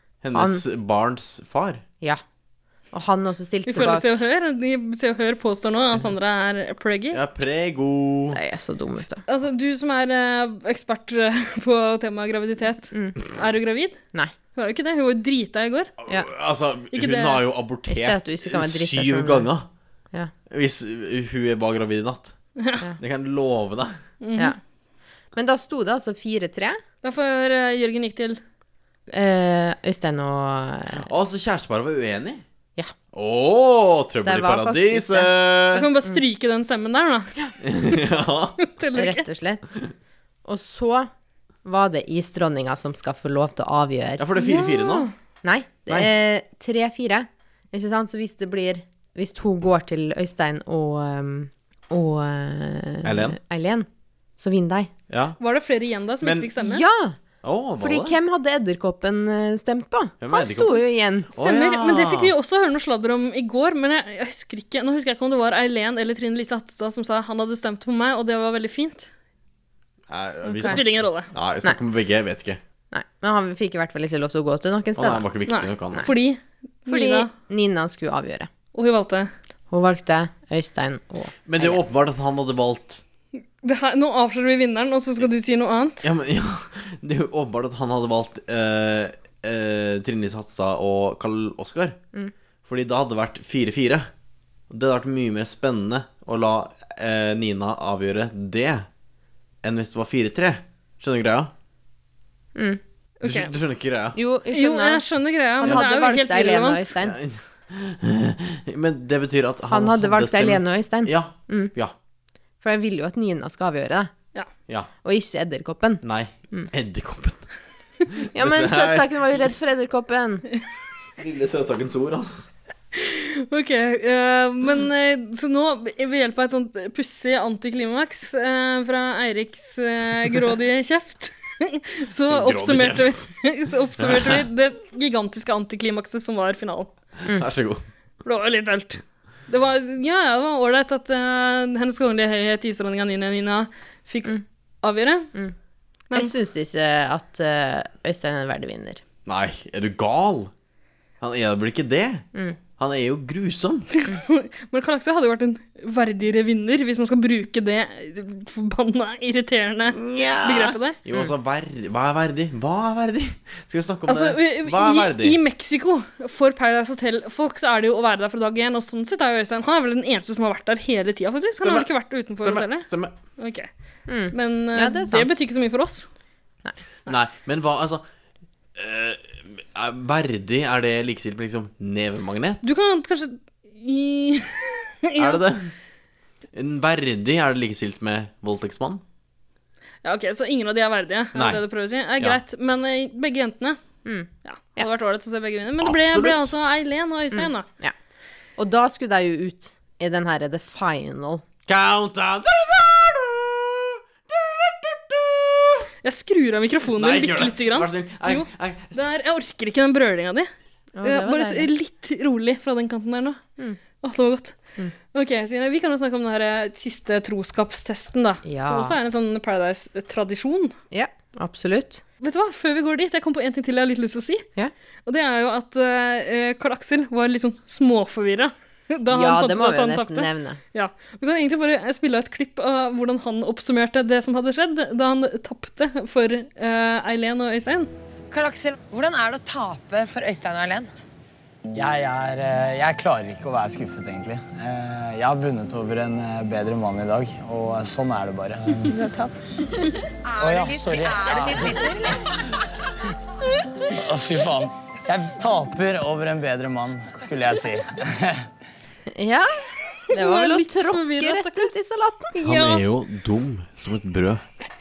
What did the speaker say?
Hennes barns far. Ja. Og han også stilte I seg forhold bak til Se og Hør, de Se og Hør påstår nå at Sandra er preggy. Ja, prego. Jeg er så dum, vet du. Altså, du som er eh, ekspert eh, på temaet graviditet, Mm. er du gravid? Nei. Hun er jo ikke det. Hun var jo drita i går. Altså, Ikke hun det- har jo Jeg ser at abortert du ikke kan være dritt, jeg syv skjønner. ganger. Ja. Hvis hun var gravid i natt. Ja. Det kan jeg love deg. Ja. Men da sto det altså 4-3. Derfor eh, Jørgen gikk til Eh, Øystein og eh, Å, så kjæresteparet var uenig? Ja. Å, trøbbel i Det var faktisk paradiset! det. Da kan vi Mm. bare stryke den semmen der, da. Teller ikke. Rett og slett. Og så var det isdronninga som skal få lov til å avgjøre. Ja, for det er 4-4 nå. Nei, det er 3-4. Ikke sant? Så hvis det blir Hvis hun går til Øystein og um, og eh, Eileen. Eileen, så vinner de. Ja. Var det flere igjen da som Men- ikke fikk stemme? Ja! Å, var Fordi det? hvem hadde Edderkoppen eh, stemt på? Hvem er Han sto edderkoppen? jo igjen. Stemmer. Men det fikk vi jo også høre noe sladder om i går. Men jeg, jeg husker ikke Nå husker jeg ikke om det var Eileen eller Trine Lise Hattestad som sa han hadde stemt på meg, og det var veldig fint. Nei, vi Det spiller ingen rolle. Nei, vi snakker om begge, jeg vet ikke. Nei, men han fikk i hvert fall ikke lov til å gå til noen nei, steder. han var ikke viktig Nei, nok, han. nei. Fordi Fordi Nina, Nina- skulle avgjøre. Og hun valgte Hun valgte Øystein og Men det er jo åpenbart at han hadde valgt det her, Nå avslører vi vinneren, og så skal du si noe annet. Ja, men ja, Det er jo åpenbart at han hadde valgt eh, eh, Trine Lise Hatsa og Karl Oskar. Mm. Fordi da hadde det vært 4-4. Det hadde vært mye mer spennende å la eh, Nina avgjøre det enn hvis det var 4-3. Skjønner du greia? Mm. Du, skj- du skjønner ikke greia? Jo, jeg skjønner. Jo, jeg skjønner greia, Han men det hadde er jo valgt helt deg, Lena irrelevant. Øystein. Men det betyr at han, Han hadde valgt deg, stemt- Lene Øystein. Ja. Mm. Ja. For jeg vil jo at Nina skal avgjøre det, ja. og ikke Edderkoppen. Nei. Mm. Edderkoppen. Ja, men Dette er- søtsaken var jo redd for Edderkoppen. Lille søtsakens ord, ass. Ok, eh, men eh, så nå, ved hjelp av et sånt pussig antiklimaks eh, fra Eiriks eh, grådige kjeft, så Grådig oppsummerte, vi, så oppsummerte vi det gigantiske antiklimakset som var finalen. Mm. Vær så god. For Det var litt dølt. Det var ja, ja, det var ålreit at eh, Hennes Kongelige Høyhet isdronninga Nina Nina fikk Mm. avgjøre. Jeg syns ikke at eh, Øystein er en verdig vinner. Nei, er du gal? Han er vel ikke det? Mm. Han er jo grusom. Men Karl Aksel hadde jo vært en verdigere vinner, hvis man skal bruke det forbanna irriterende begrepet der. Jo, altså, ver hva er verdig? Hva er verdig? Skal vi snakke om Altså, det? Hva er i, verdig? I Mexico, for Paradise Hotel-folk, så er det jo å være der fra dag én. Og sånn sett er jo Øystein Han er vel den eneste som har vært der hele tida, faktisk. Han har Stemmer. vel ikke vært utenfor Stemmer. hotellet? Stemmer. Ok. Mm. Men eh, Ja, det er det, sant. betyr ikke så mye for oss. Nei, men hva, altså eh, er Verdig, er det likestilt med liksom nevemagnet? Du kan kanskje i Ja. Er det det? En Verdig, er det likestilt med voldtektsmann? Ja, ok, Så ingen av de er verdige, er Nei. det det du prøver å si? Eh, Ja. greit. Men eh, begge jentene Mm. Ja, hadde vært ålreit å se begge vinne. Men det ble, Absolutt. ble altså Eileen og Øystein, da. Ja. Og da skulle de jo ut i den her The Final. Countdown! Jeg skrur av mikrofonen Nei, din gjør bitte det. lite grann. Vær så snill. Nei, Jo, der, jeg orker ikke den brølinga di. Ja, det Eh, var Bare s- deilig. Mm. litt rolig fra den kanten der nå. Å, det var godt. Ok, Signe, Vi kan jo snakke om den her eh, siste troskapstesten, da. Ja. Som også er en sånn Paradise-tradisjon. Ja, absolutt. Vet du hva, Før vi går dit, jeg kom på en ting til jeg har litt lyst til å si. Ja. Og det er jo at eh, Karl Aksel var litt sånn småforvirra da han ja, fant det ut må at vi jo han nesten tapte. nevne. Ja. Vi kan egentlig bare spille av et klipp av hvordan han oppsummerte det som hadde skjedd da han tapte for eh, Eileen og Øystein. Karl Aksel, hvordan er det å tape for Øystein og Erlend? Jeg, er, eh, jeg klarer ikke å være skuffet, egentlig. Eh, Jeg har vunnet over en eh, bedre mann i dag, og sånn er det bare. Du har tapt. Å ja, sorry. Er det litt bitter, eller? Å, fy faen. Jeg taper over en bedre mann, skulle jeg si. Ja. Det var vel å tråkke forvirret, altså. rett ut i salaten. Han er jo dum som et brød.